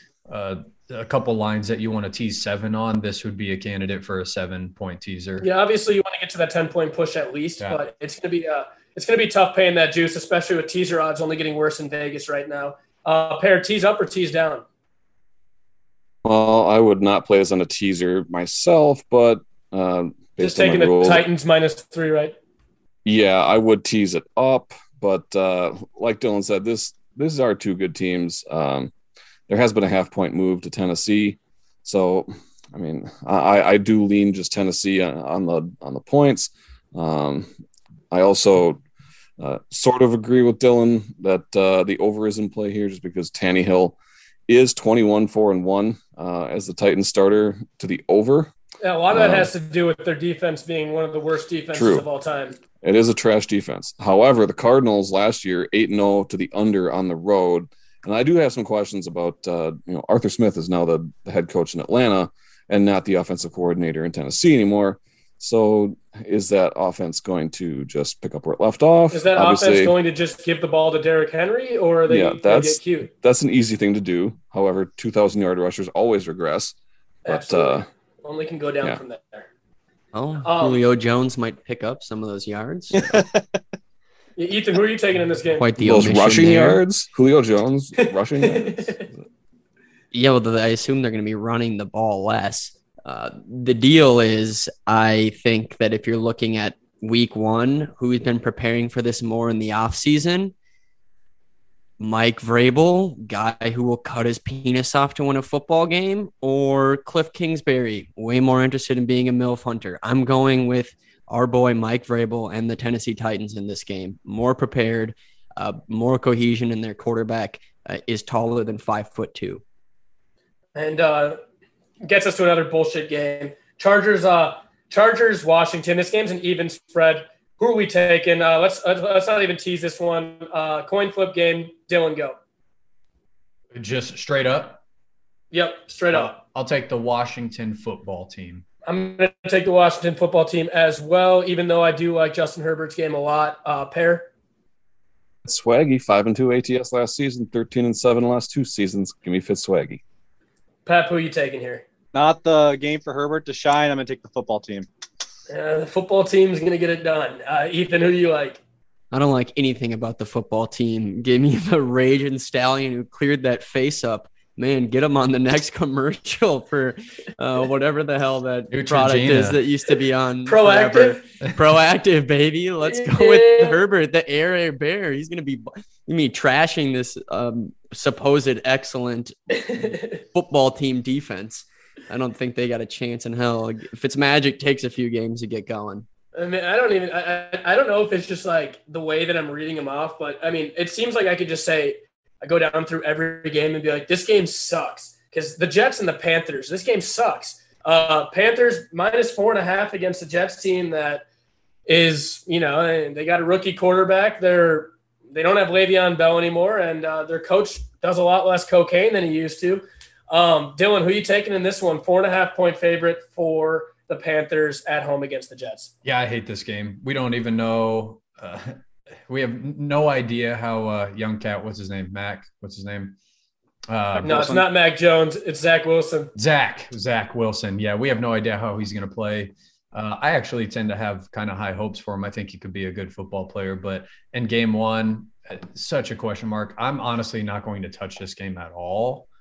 a, a couple lines that you want to tease seven on, this would be a candidate for a seven point teaser. Yeah, obviously you want to get to that ten point push at least, yeah. but it's gonna be uh it's gonna be tough paying that juice, especially with teaser odds only getting worse in Vegas right now. Uh, Per tease up or tease down? Well, I would not play this on a teaser myself, but uh, just taking the rule, Titans minus three, right? Yeah, I would tease it up, but uh, like Dylan said, this this is our two good teams. Um, there has been a half point move to Tennessee, so I mean, I, I do lean just Tennessee on, on the on the points. Um, I also uh, sort of agree with Dylan that uh, the over is in play here, just because Tannehill is 21 4 and 1 uh, as the Titans starter to the over. Yeah, a lot of that uh, has to do with their defense being one of the worst defenses true. of all time. It is a trash defense. However, the Cardinals last year 8 0 to the under on the road. And I do have some questions about, uh, you know, Arthur Smith is now the, the head coach in Atlanta and not the offensive coordinator in Tennessee anymore. So is that offense going to just pick up where it left off? Is that Obviously, offense going to just give the ball to Derrick Henry, or are they yeah, that's, get cute? That's an easy thing to do. However, two thousand yard rushers always regress. But uh, only can go down yeah. from there. Oh, um, Julio Jones might pick up some of those yards. Ethan, who are you taking in this game? Quite the those rushing there. yards. Julio Jones rushing yards. Yeah, well, I assume they're going to be running the ball less. Uh, the deal is, I think that if you're looking at week one, who's been preparing for this more in the off season, Mike Vrabel, guy who will cut his penis off to win a football game, or Cliff Kingsbury, way more interested in being a MILF hunter. I'm going with our boy Mike Vrabel and the Tennessee Titans in this game. More prepared, uh, more cohesion in their quarterback uh, is taller than five foot two. and uh, gets us to another bullshit game. Chargers, uh, Chargers, Washington. This game's an even spread. Who are we taking? Uh, let's let's not even tease this one. Uh, coin flip game. Dylan, go. Just straight up. Yep, straight up. I'll take the Washington football team. I'm going to take the Washington football team as well, even though I do like Justin Herbert's game a lot. Uh, Per. Swaggy, five and two ATS last season, thirteen and seven last two seasons. Give me Fitz Swaggy. Pep, who are you taking here? Not the game for Herbert to shine. I'm going to take the football team. Uh, the football team's going to get it done. Uh, Ethan, who do you like? I don't like anything about the football team. Give me the raging stallion who cleared that face up man, get them on the next commercial for uh, whatever the hell that Neutrogena. product is that used to be on Proactiv. Proactiv, baby. Let's go yeah. with Herbert, the air air bear. He's gonna be you mean trashing this um, supposed excellent football team defense. I don't think they got a chance in hell. If it's magic, takes a few games to get going. I mean, I don't even. I, I don't know if it's just like the way that I'm reading them off, but I mean, it seems like I could just say I go down through every game and be like, this game sucks. Because the Jets and the Panthers, this game sucks. Uh, Panthers minus four and a half against the Jets team that is, you know, they got a rookie quarterback. They're they don't have Le'Veon Bell anymore, and uh, their coach does a lot less cocaine than he used to. Um, Dylan, who you taking in this one? Four and a half point favorite for the Panthers at home against the Jets. Yeah, I hate this game. We don't even know. Uh, we have no idea how uh, young cat. What's his name? Mac. What's his name? Uh, no, Wilson? it's not Mac Jones. It's Zach Wilson. Zach. Zach Wilson. Yeah, we have no idea how he's going to play. Uh, I actually tend to have kind of high hopes for him. I think he could be a good football player, but in game one, uh, such a question mark. I'm honestly not going to touch this game at all.